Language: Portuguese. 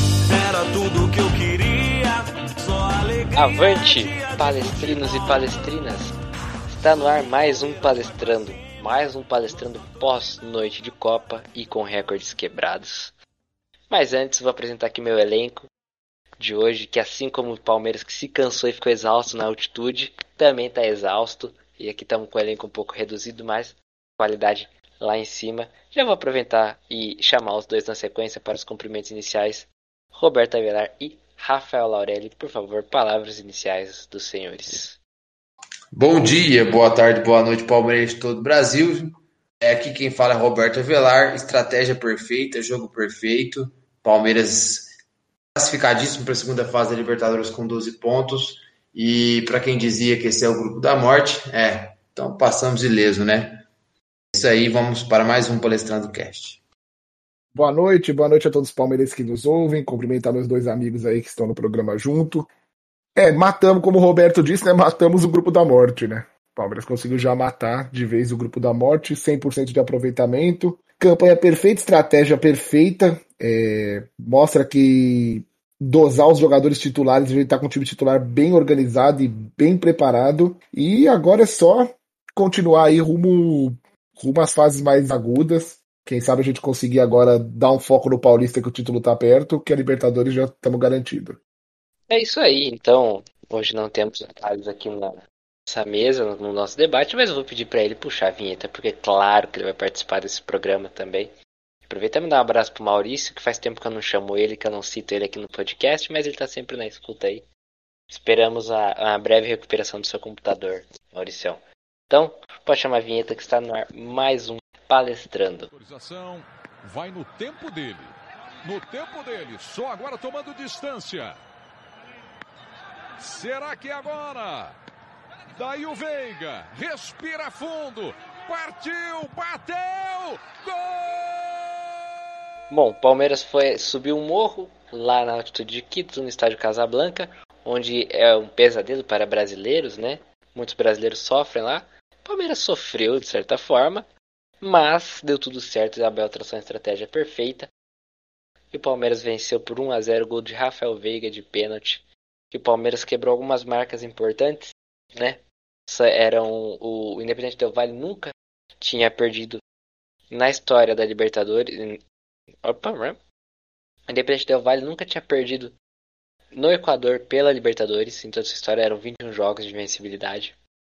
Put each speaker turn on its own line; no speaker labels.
Era tudo que eu queria, só alegria.
Avante, palestrinos e palestrinas! Está no ar mais um palestrando, mais um palestrando pós-noite de Copa e com recordes quebrados. Mas antes, vou apresentar aqui meu elenco de hoje, que assim como o Palmeiras que se cansou e ficou exausto na altitude, também está exausto. E aqui estamos com o elenco um pouco reduzido, mas qualidade lá em cima. Já vou aproveitar e chamar os dois na sequência para os cumprimentos iniciais. Roberto Avelar e Rafael Laurelli, por favor, palavras iniciais dos senhores.
Bom dia, boa tarde, boa noite, Palmeiras de todo o Brasil. É aqui quem fala é Roberto Avelar. Estratégia perfeita, jogo perfeito. Palmeiras classificadíssimo para a segunda fase da Libertadores com 12 pontos. E para quem dizia que esse é o grupo da morte, é, então passamos ileso, né? Isso aí, vamos para mais um Palestrando Cast.
Boa noite, boa noite a todos os palmeirenses que nos ouvem. Cumprimentar meus dois amigos aí que estão no programa junto. É, matamos, como o Roberto disse, né? Matamos o grupo da morte, né? O Palmeiras conseguiu já matar de vez o grupo da morte, 100% de aproveitamento. Campanha perfeita, estratégia perfeita. É, mostra que dosar os jogadores titulares, a gente tá com um time titular bem organizado e bem preparado. E agora é só continuar aí rumo, rumo às fases mais agudas. Quem sabe a gente conseguir agora dar um foco no Paulista que o título tá perto, que a Libertadores já estamos garantido.
É isso aí, então hoje não temos detalhes aqui nessa mesa, no nosso debate, mas eu vou pedir para ele puxar a vinheta, porque é claro que ele vai participar desse programa também. Aproveita e mandar um abraço pro Maurício, que faz tempo que eu não chamo ele, que eu não cito ele aqui no podcast, mas ele tá sempre na escuta aí. Esperamos a, a breve recuperação do seu computador, Mauricião. Então, pode chamar a vinheta que está no ar mais um Palestrando.
Autorização vai no tempo dele. No tempo dele, só agora tomando distância. Será que é agora? Daí o Veiga, respira fundo, partiu, bateu, gol!
Bom, Palmeiras foi subiu um morro lá na altitude de Quito, no estádio Casablanca, onde é um pesadelo para brasileiros, né? Muitos brasileiros sofrem lá. Palmeiras sofreu de certa forma, mas deu tudo certo e a Abel traçou uma estratégia perfeita. E o Palmeiras venceu por 1 a 0 gol de Rafael Veiga de pênalti. E o Palmeiras quebrou algumas marcas importantes, né? Eram o Independente Del Valle nunca tinha perdido na história da Libertadores, Opa, né? Independente Del Valle nunca tinha perdido no Equador pela Libertadores. Em toda essa história eram 21 jogos de vencibilidade.